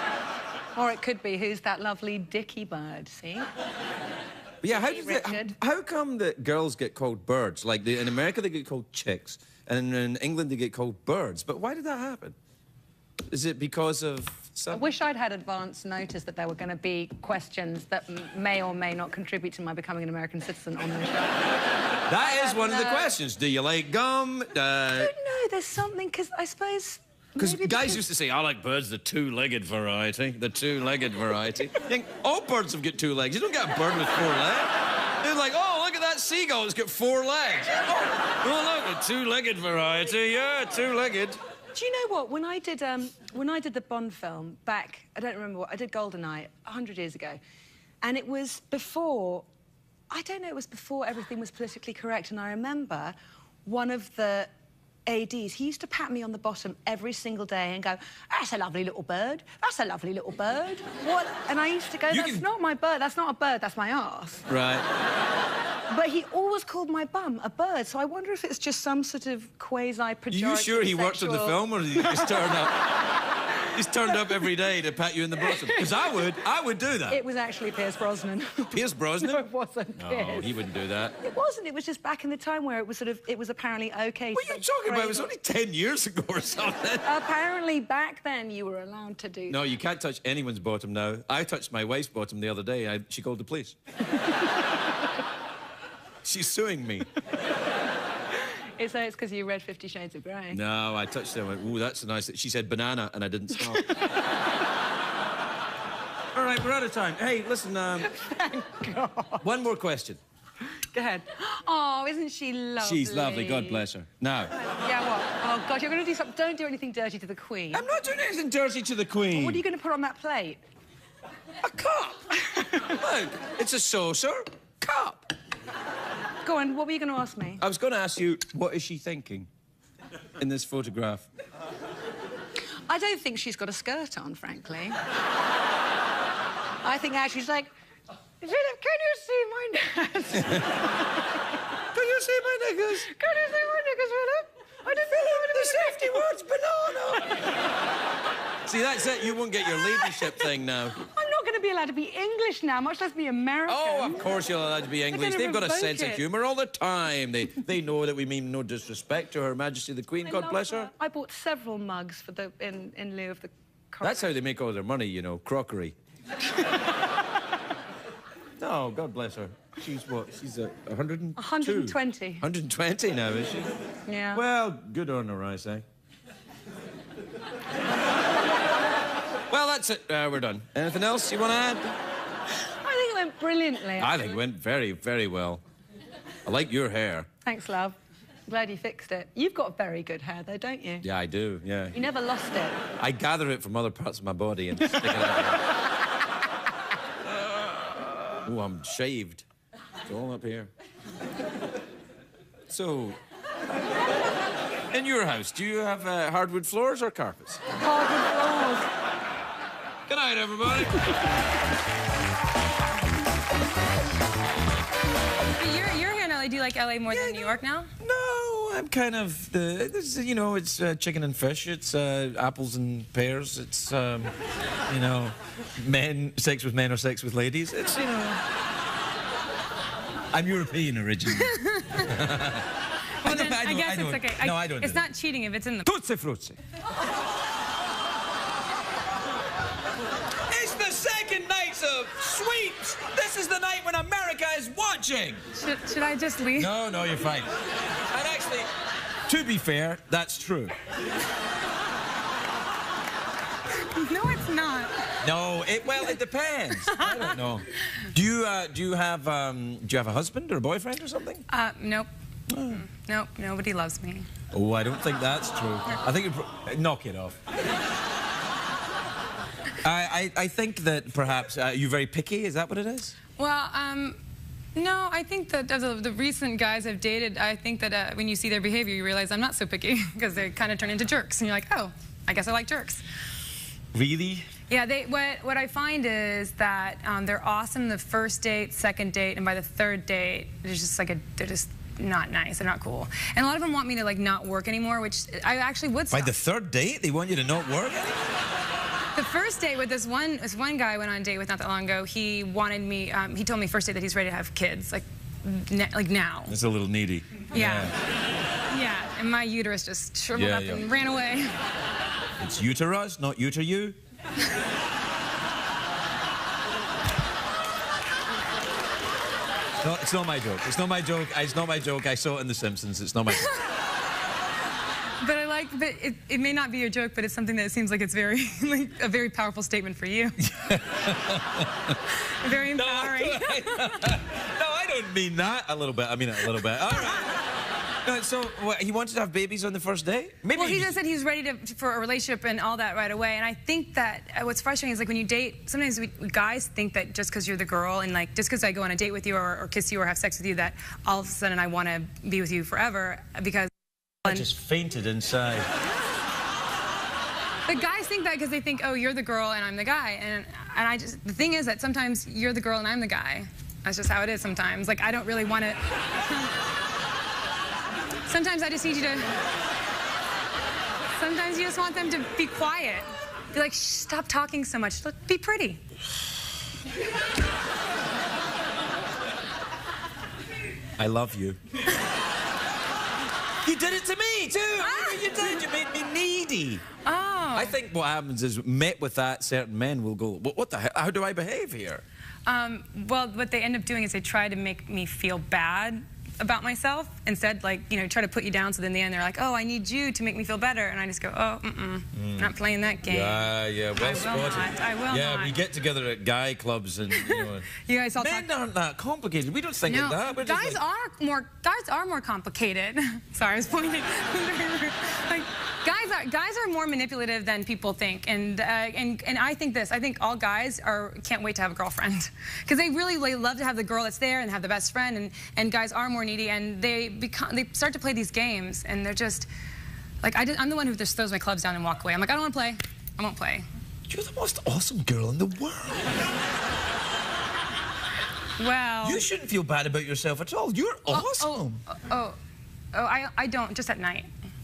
Or it could be who's that lovely Dicky bird? See? But yeah, how does it, how come that girls get called birds? Like they, in America they get called chicks, and in England they get called birds. But why did that happen? Is it because of I wish I'd had advance notice that there were going to be questions that m- may or may not contribute to my becoming an American citizen on the show. That is one of the questions. Do you like gum? Uh, No, there's something because I suppose. Because guys used to say, I like birds, the two-legged variety, the two-legged variety. You think, all birds have got two legs. You don't get a bird with four legs. They're like, oh, look at that seagull, it's got four legs. Oh, oh look, a two-legged variety, yeah, two-legged. Do you know what? When I did um, when I did the Bond film back, I don't remember what I did. Goldeneye hundred years ago, and it was before I don't know, it was before everything was politically correct, and I remember one of the ADs, he used to pat me on the bottom every single day and go, that's a lovely little bird, that's a lovely little bird. What? And I used to go, that's can- not my bird, that's not a bird, that's my ass. Right. But he always called my bum a bird, so I wonder if it's just some sort of quasi-pejorative Are you sure he worked on the film, or did he just turn up? He's turned up every day to pat you in the bottom. Because I would, I would do that. It was actually Pierce Brosnan. Pierce Brosnan? no, it wasn't No, Pierce. he wouldn't do that. It wasn't. It was just back in the time where it was sort of, it was apparently okay. What are you talking about? It was only 10 years ago or something. Apparently back then you were allowed to do No, you can't touch anyone's bottom now. I touched my wife's bottom the other day. I, she called the police. She's suing me. It's, uh, it's because you read Fifty Shades of Grey. No, I touched her. I went, ooh, that's nice. She said banana, and I didn't stop. All right, we're out of time. Hey, listen, um, one more question. Go ahead. Oh, isn't she lovely? She's lovely. God bless her. Now, Yeah, what? Oh, God, you're going to do something. Don't do anything dirty to the Queen. I'm not doing anything dirty to the Queen. What are you going to put on that plate? A cup. Look, it's a saucer cup. Go on, what were you going to ask me? I was going to ask you, what is she thinking in this photograph? I don't think she's got a skirt on, frankly. I think actually she's like, Philip, can you see my knickers? can you see my knickers? Can you see my knickers, Philip? I didn't Philip, the safety word's banana. See, that's it. You won't get your leadership thing now. I'm not going to be allowed to be English now, much less be American. Oh, of course you're allowed to be English. They've got a sense of humour all the time. They they know that we mean no disrespect to Her Majesty the Queen. I God bless her. I bought several mugs for the in, in lieu of the. Crockery. That's how they make all their money, you know, crockery. no, God bless her. She's what? She's a 102? 120. 120 now, is she? Yeah. Well, good on her, I say. Well, that's it. Uh, we're done. Anything else you want to add? I think it went brilliantly. I think it went very, very well. I like your hair. Thanks, love. Glad you fixed it. You've got very good hair, though, don't you? Yeah, I do, yeah. You never lost it. I gather it from other parts of my body and stick it out. oh, I'm shaved. It's all up here. So, in your house, do you have uh, hardwood floors or carpets? Hardwood floors. Good night, everybody. But you're, you're here in LA. Do you like LA more than New York now? No, I'm kind of the. This, is, you know, it's uh, chicken and fish. It's uh, apples and pears. It's, um, you know, men sex with men or sex with ladies. It's you know. I'm European originally. Well, then, I I, don't- guess I it's don't- okay. no, I don't It's do not cheating if it's in the. Tutsi fruzzi. It's the second night of sweeps. This is the night when America is watching. Should, should I just leave? No, no, you're fine. And actually, to be fair, that's true. No, it's not. No, it well, it depends. I don't know. Do you uh, do you have um, do you have a husband or a boyfriend or something? Uh, nope. Mm, Nope, nobody loves me. Oh, I don't think that's true. I think you pro- knock it off. I, I I think that perhaps uh, you're very picky. Is that what it is? Well, um, no, I think that of the, the recent guys I've dated, I think that uh, when you see their behavior, you realize I'm not so picky because they kind of turn into jerks, and you're like, oh, I guess I like jerks. Really? Yeah, they, what, what I find is that um, they're awesome the first date, second date, and by the third date, it's just like a, they're just not nice. They're not cool. And a lot of them want me to like not work anymore, which I actually would By the third date, they want you to not work. The first date with this one, this one guy I went on a date with not that long ago. He wanted me. Um, he told me first date that he's ready to have kids, like, like now. That's a little needy. Yeah. Yeah. And my uterus just shriveled Yeah, up yeah. and ran away. It's uterus, not uter you. No, it's not my joke. It's not my joke. It's not my joke. I saw it in The Simpsons. It's not my joke. But I like that it, it may not be a joke, but it's something that seems like it's very like a very powerful statement for you. very empowering. no, I don't mean that. A little bit. I mean it a little bit. All right. No, so what, he wanted to have babies on the first day? Maybe well, he just said he was ready to, for a relationship and all that right away. And I think that uh, what's frustrating is like when you date, sometimes we, guys think that just because you're the girl and like just because I go on a date with you or, or kiss you or have sex with you, that all of a sudden I want to be with you forever because. I just fainted inside. The guys think that because they think, oh, you're the girl and I'm the guy. And, and I just, the thing is that sometimes you're the girl and I'm the guy. That's just how it is sometimes. Like, I don't really want to. sometimes I just need you to. Sometimes you just want them to be quiet. Be like, Shh, stop talking so much. Look, Be pretty. I love you. You did it to me too. Ah. You did. You made me needy. Oh. I think what happens is, met with that, certain men will go, "What, what the hell? How do I behave here?" Um, well, what they end up doing is they try to make me feel bad about myself. Instead like you know try to put you down so then in the end they're like oh i need you to make me feel better. And i just go oh mm-mm. Mm. not playing that game. Yeah yeah. Well I spotted will not. i will yeah not. we get together at guy clubs and you know you guys all men talk... aren't that complicated. We don't think no, like that. We're guys like... are more guys are more complicated. Sorry i was pointing. Like guys are guys are more manipulative than people think, and uh, and and I think this. I think all guys are can't wait to have a girlfriend because they really they love to have the girl that's there and have the best friend, and and guys are more needy, and they become they start to play these games, and they're just like I I'm the one who just throws my clubs down and walk away. I'm like I don't want to play. I won't play. You're the most awesome girl in the world. Well, you shouldn't feel bad about yourself at all. You're oh, awesome. Oh, oh, oh, I, I don't, just at night